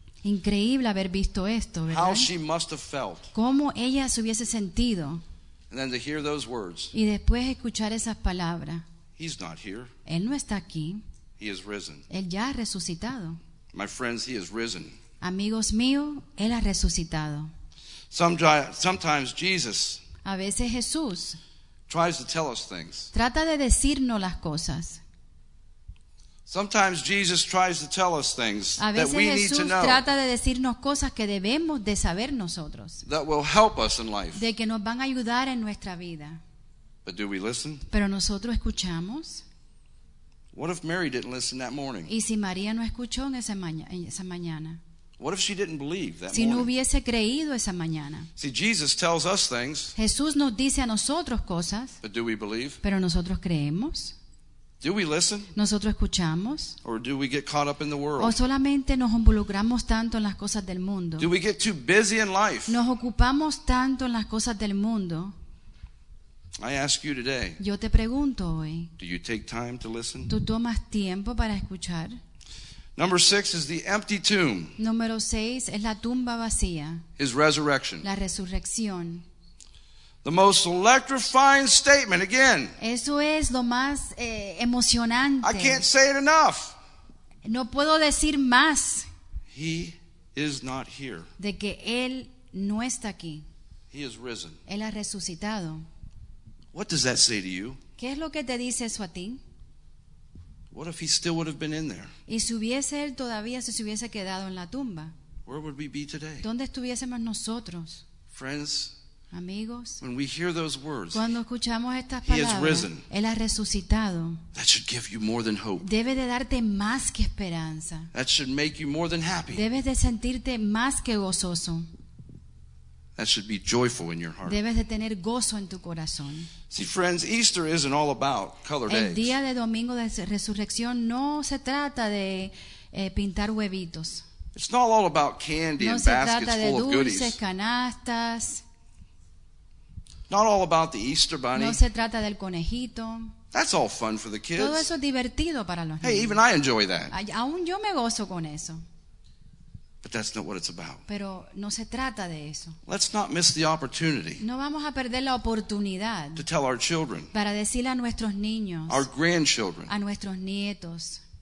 Increíble haber visto esto, How ¿verdad? she must have felt. Cómo ella se hubiese sentido And then to hear those words, y después escuchar esas palabras. He's not here, Él no está aquí, He is risen. él ya ha resucitado. My friends, He is risen. Amigos míos, él ha resucitado. Someti- Sometimes Jesus A veces Jesús tries to tell us things. trata de decirnos las cosas. Sometimes Jesus tries to tell us things A that veces we need to Jesús know trata de decirnos cosas que debemos de saber nosotros, that will help us in life. de que nos van a ayudar en nuestra vida. But do we listen? Pero nosotros escuchamos. What if Mary didn't listen that morning? Y si María no escuchó en esa, maña- en esa mañana, What if she didn't believe that si no morning? hubiese creído esa mañana, See, Jesus tells us things, Jesús nos dice a nosotros cosas, but do we believe? pero nosotros creemos, Do we listen? nosotros escuchamos, Or do we get caught up in the o world? solamente nos involucramos tanto en las cosas del mundo, Do we get too busy in life? nos ocupamos tanto en las cosas del mundo. I ask you today, Yo te pregunto hoy, do you take time to listen? ¿tú tomas tiempo para escuchar? Number six is the empty tomb, Número 6 es la tumba vacía, his resurrection. la resurrección. The most electrifying statement, again, Eso es lo más eh, I emocionante. can't say it enough. No puedo decir más He is not here, de que Él no está aquí. he is risen. Él ha resucitado. What does that say to you? ¿Qué es lo que te dice eso a ti? What if he still would have been in there? Y si hubiese Él todavía, si se hubiese quedado en la tumba, Where would we be today? ¿dónde estuviésemos nosotros, Friends, amigos? when we hear those words, Cuando escuchamos estas He has palabras, risen. Él ha resucitado. that should give you more than hope. Debe de darte más que esperanza. That should make you more than happy. Debes de sentirte más que gozoso. That should be joyful in your heart. Debes de tener gozo en tu corazón. See, friends, Easter isn't all about colored El eggs. día de domingo de resurrección no se trata de eh, pintar huevitos. It's not all about candy No and se trata baskets de full of dulces, goodies. canastas. Not all about the Easter bunny. No se trata del conejito. That's all fun for the Todo eso kids. es divertido para los Hey, niños. even I enjoy that. Ay, Aún yo me gozo con eso, But that's not what it's about. pero no se trata de eso. Let's not miss the opportunity No vamos a perder la oportunidad to tell our children, para decirle a nuestros niños, our grandchildren, a nuestros nietos,